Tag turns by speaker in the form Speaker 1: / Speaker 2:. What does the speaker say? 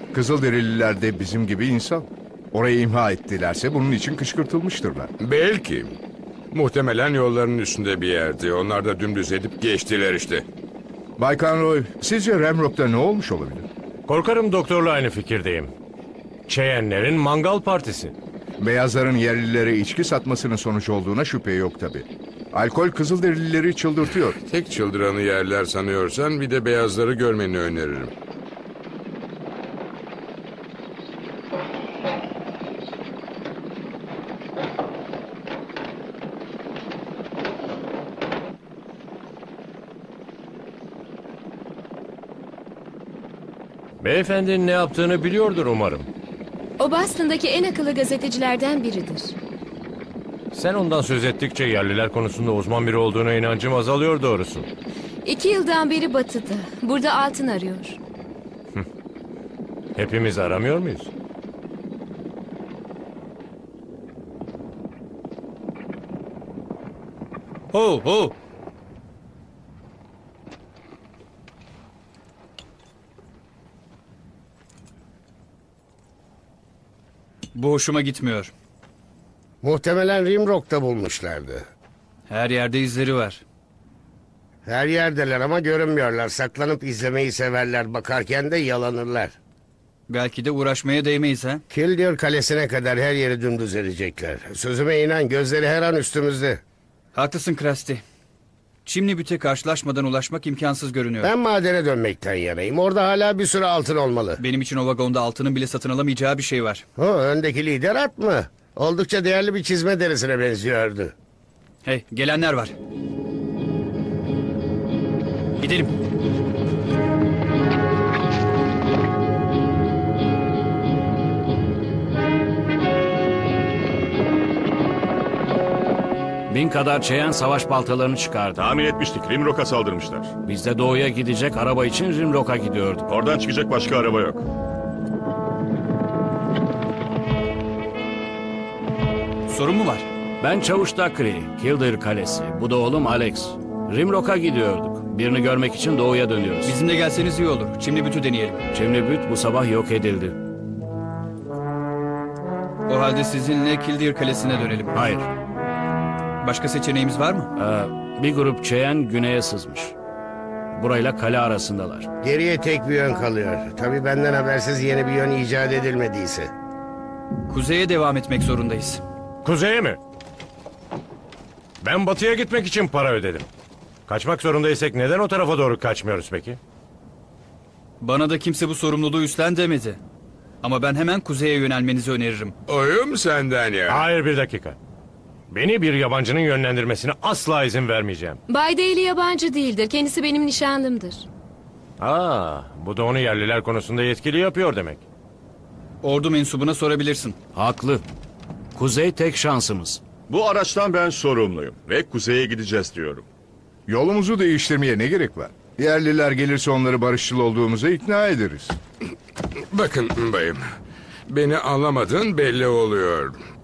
Speaker 1: Kızılderililer de bizim gibi insan. Orayı imha ettilerse bunun için kışkırtılmıştırlar.
Speaker 2: Belki. Muhtemelen yolların üstünde bir yerdi. Onlar da dümdüz edip geçtiler işte.
Speaker 1: Baykan Roy, sizce Remrock'ta ne olmuş olabilir?
Speaker 3: Korkarım doktorla aynı fikirdeyim. Çeyenlerin mangal partisi.
Speaker 1: Beyazların yerlilere içki satmasının sonucu olduğuna şüphe yok tabi. Alkol Kızılderilileri çıldırtıyor.
Speaker 2: Tek çıldıranı yerler sanıyorsan bir de beyazları görmeni öneririm.
Speaker 3: Beyefendinin ne yaptığını biliyordur umarım.
Speaker 4: O Boston'daki en akıllı gazetecilerden biridir.
Speaker 3: Sen ondan söz ettikçe yerliler konusunda uzman biri olduğuna inancım azalıyor doğrusu.
Speaker 4: İki yıldan beri batıda. Burada altın arıyor.
Speaker 3: Hepimiz aramıyor muyuz?
Speaker 5: Ho ho. Hoşuma gitmiyor.
Speaker 6: Muhtemelen Rimrock'ta bulmuşlardı.
Speaker 5: Her yerde izleri var.
Speaker 6: Her yerdeler ama görünmüyorlar. Saklanıp izlemeyi severler. Bakarken de yalanırlar.
Speaker 5: Belki de uğraşmaya değmeyiz ha.
Speaker 6: Kildare kalesine kadar her yeri dümdüz edecekler. Sözüme inan gözleri her an üstümüzde.
Speaker 5: Haklısın Krusty. Çimli büte karşılaşmadan ulaşmak imkansız görünüyor.
Speaker 6: Ben madene dönmekten yanayım. Orada hala bir sürü altın olmalı.
Speaker 5: Benim için o vagonda altının bile satın alamayacağı bir şey var.
Speaker 6: O öndeki lider at mı? Oldukça değerli bir çizme derisine benziyordu.
Speaker 5: Hey, gelenler var. Gidelim.
Speaker 7: Bin kadar çeyen savaş baltalarını çıkardı.
Speaker 8: Tahmin etmiştik. Rimrock'a saldırmışlar.
Speaker 7: Biz de doğuya gidecek araba için Rimrock'a gidiyorduk.
Speaker 8: Oradan çıkacak başka araba yok.
Speaker 5: Sorun mu var?
Speaker 7: Ben Çavuş Dakri, Kildare Kalesi. Bu da oğlum Alex. Rimrock'a gidiyorduk. Birini görmek için doğuya dönüyoruz.
Speaker 5: Bizimle gelseniz iyi olur. Çimli bütü deneyelim.
Speaker 7: Çimli Büt bu sabah yok edildi.
Speaker 5: O halde sizinle Kildare Kalesi'ne dönelim.
Speaker 7: Hayır.
Speaker 5: Başka seçeneğimiz var mı?
Speaker 7: Ee, bir grup çeyen güneye sızmış. Burayla kale arasındalar.
Speaker 6: Geriye tek bir yön kalıyor. Tabii benden habersiz yeni bir yön icat edilmediyse.
Speaker 5: Kuzeye devam etmek zorundayız.
Speaker 3: Kuzeye mi? Ben batıya gitmek için para ödedim. Kaçmak zorundaysak neden o tarafa doğru kaçmıyoruz peki?
Speaker 5: Bana da kimse bu sorumluluğu üstlen demedi. Ama ben hemen kuzeye yönelmenizi öneririm.
Speaker 2: Oyum senden ya.
Speaker 3: Hayır bir dakika. Beni bir yabancının yönlendirmesine asla izin vermeyeceğim.
Speaker 4: Bay Daly yabancı değildir. Kendisi benim nişanlımdır.
Speaker 3: Aa, bu da onu yerliler konusunda yetkili yapıyor demek.
Speaker 5: Ordu mensubuna sorabilirsin.
Speaker 7: Haklı. Kuzey tek şansımız.
Speaker 8: Bu araçtan ben sorumluyum. Ve kuzeye gideceğiz diyorum.
Speaker 1: Yolumuzu değiştirmeye ne gerek var? Yerliler gelirse onları barışçıl olduğumuza ikna ederiz.
Speaker 2: Bakın bayım. Beni anlamadığın belli oluyor.